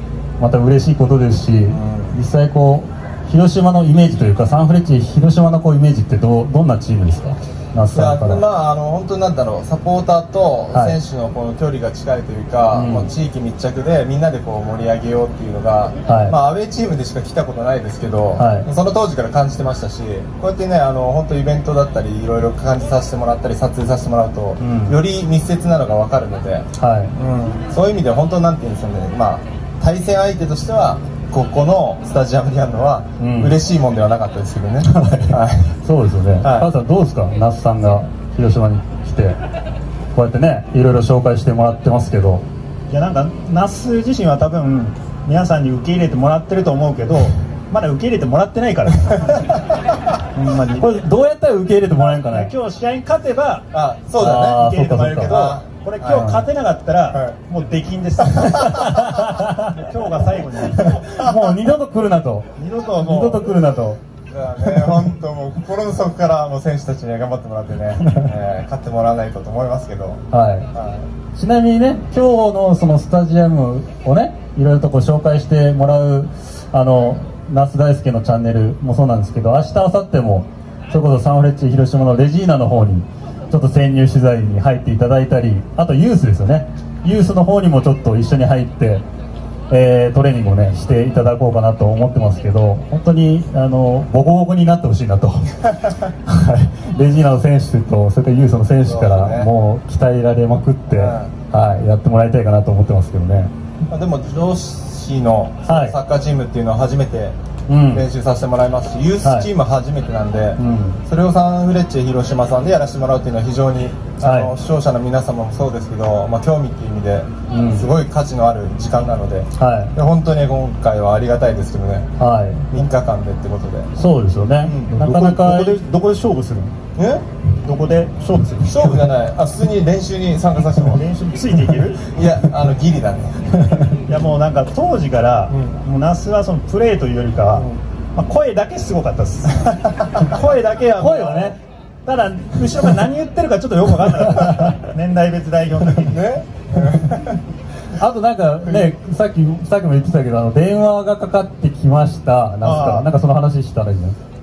また嬉しいことですし、ん。実際こう、広島のイメージというか、サンフレッチェ広島のこうイメージってどうどんなチームですか？那須から。まあ、あの本当になんだろうサポーターとはい選手のこの距離が近いというか、うん。もう地域密着でみんなでこう盛り上げようっていうのが、はい。まあ、アウェーチームでしか来たことないですけど、はい。その当時から感じてましたしこうやってねあの本当イベントだったりいろいろ感じさせてもらったり撮影させてもらうと、うん。より密接なのが分かるので、はい。うん、そういう意味で本当なんていうんですかね、まあ、対戦相手としてはここのスタジアムにあるのは、うん。嬉しいもんではなかったですけどね。はい。そうですよね。はい。母さんどうですか？那須さんが広島に来て。こうやってねいろいろ紹介してもらってますけど。いやなんか那須自身は多分皆さんに受け入れてもらってると思うけど まだ受け入れてもらってないから。ほんまに。これどうやったら受け入れてもらえるかね？今日試合に勝てばあそうだね受け入れてもらえるけどこれ今日勝てなかったら、はい。もう出禁です。今日が最後にもう二度と来るなと。二度と二度と来るなと。だからね本当もう心の底からもう選手たちには頑張ってもらってね、えー勝ってもらわないとと思いますけど、はい。はい。ちなみにね今日のそのスタジアムをねいろいろとこう紹介してもらうあの那須大輔のチャンネルもそうなんですけど明日明後日もそれこそサンフレッチェ広島のレジーナの方にちょっと潜入取材に入っていただいたりあとユースですよね。ユースの方にもちょっと一緒に入って、えートレーニングをねしていただこうかなと思ってますけど本当にあのボコボコになってほしいなと。はい。レジーナの選手とそれからユースの選手からもう鍛えられまくって、うんはい、やってもらいたいかなと思ってますけどね。まあでも女子のはい。サッカーチームっていうのは初めてうん練習させてもらいますし、ユースチームは初めてなんで、うん。それをサンフレッチェ広島さんでやらせてもらうっていうのは非常に、あのはい。視聴者の皆様もそうですけど、まあ、興味っていう意味で、うん。すごい価値のある時間なのではで本当に今回はありがたいですけどね。いはい。3日間でってことで。そうですよね、うん。なかなかどこでどこで勝負するの？え？どこで？勝負する。の勝負じゃない。あ普通に練習に参加させてもらう。練習についていける？いやあのギリだね。いやもうなんか当時から、うん。もう那須はそのプレーというよりかは、うん。まあ、声だけすごかったです。声だけは声はね。ただ後ろから何言ってるかちょっとよく分かんなかった。年代別代表の時に。ね。あとなんかね、さっきさっきも言ってたけどあの電話がかかってきましたなんすかなんかその話したらいいじゃない